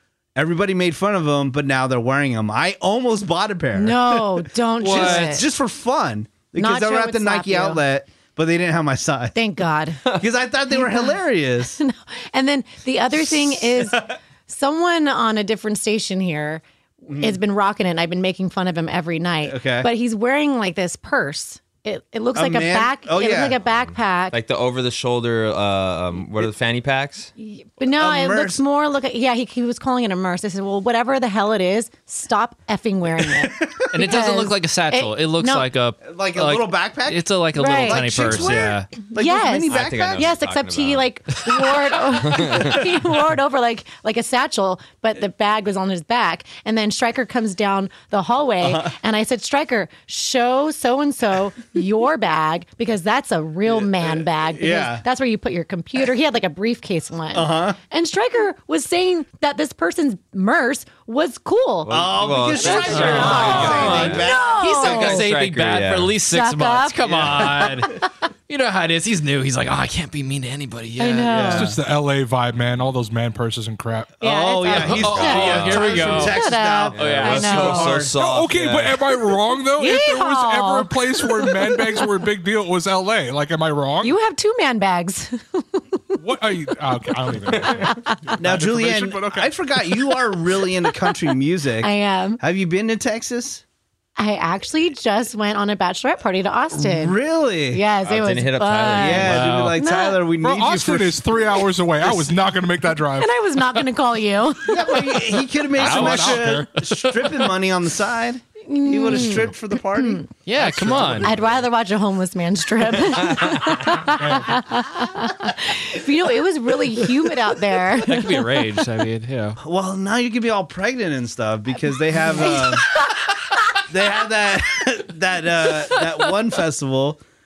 Everybody made fun of them, but now they're wearing them. I almost bought a pair. No, don't choose it. just, just for fun because they Nacho were at would the slap Nike you. outlet, but they didn't have my size Thank God. because I thought they were hilarious. And then the other thing is someone on a different station here has been rocking it. and I've been making fun of him every night. Mm-hmm. Okay. But he's wearing like this purse. It, it looks A like man- a back. oh, it yeah. looks like a backpack. Like the over the shoulder, uh, um, what are the fanny packs? but no, a it merce. looks more look. Yeah, he, he was calling it a merce. I said, well, whatever the hell it is, stop effing wearing it. and it doesn't look Because like a satchel. It, it- looks no. like a Like a little backpack? It's a, like a Right. little Like tiny chicks purse. wear? Yeah, Like Yes. those mini I think I backpacks? know. Yes, talking except he about. like wore it over, he wore it over like like a satchel, but the bag was on his back. And then Stryker comes down the hallway, Uh-huh. and I said, "Stryker, show so and so your bag because that's a real man bag. Because uh, Yeah. that's where you put your computer." He had like a briefcase one, uh-huh. and Stryker was saying that this person's merce was cool. Oh, Well, because that's- Stryker Oh, not God. saying that. he's not Striker, gonna say anything Striker, bad yeah. for at least six Suck months. up. Come on, you know how it is. He's new. He's like, oh, I can't be mean to anybody. Yeah, I know. yeah. It's just the LA vibe, man. All those man purses and crap. Oh, it's yeah. awful. He's Oh, yeah, here we Tyler's from go. Texas Shut up. now. Oh, yeah. I That's know. So, so soft. Okay, yeah. but am I wrong though? If there was Yeehaw. ever a place where man bags were a big deal, it was LA. Like, am I wrong? You have two man bags. what are you? ah, okay, I don't even. Know. Now, information, Julianne, but okay. I forgot you are really into country music. I am. Have you been to Texas? I actually just went on a bachelorette party to Austin. Really? Yes, it was didn't hit up fun. Tyler. Yeah, dude, like No. Tyler, we Bro, need Austin you for. is three hours away. I was not going to make that drive. And I was not going to call you. Yeah, but he he could have made some went out extra stripping money on the side. He would have Mm. stripped for the party. Yeah, come on. I'd rather watch a homeless man strip. you know, it was really humid out there. That could be a rage. Oh, I mean, yeah. Well, now you could be all pregnant and stuff because they have uh, they have that that uh, that one festival,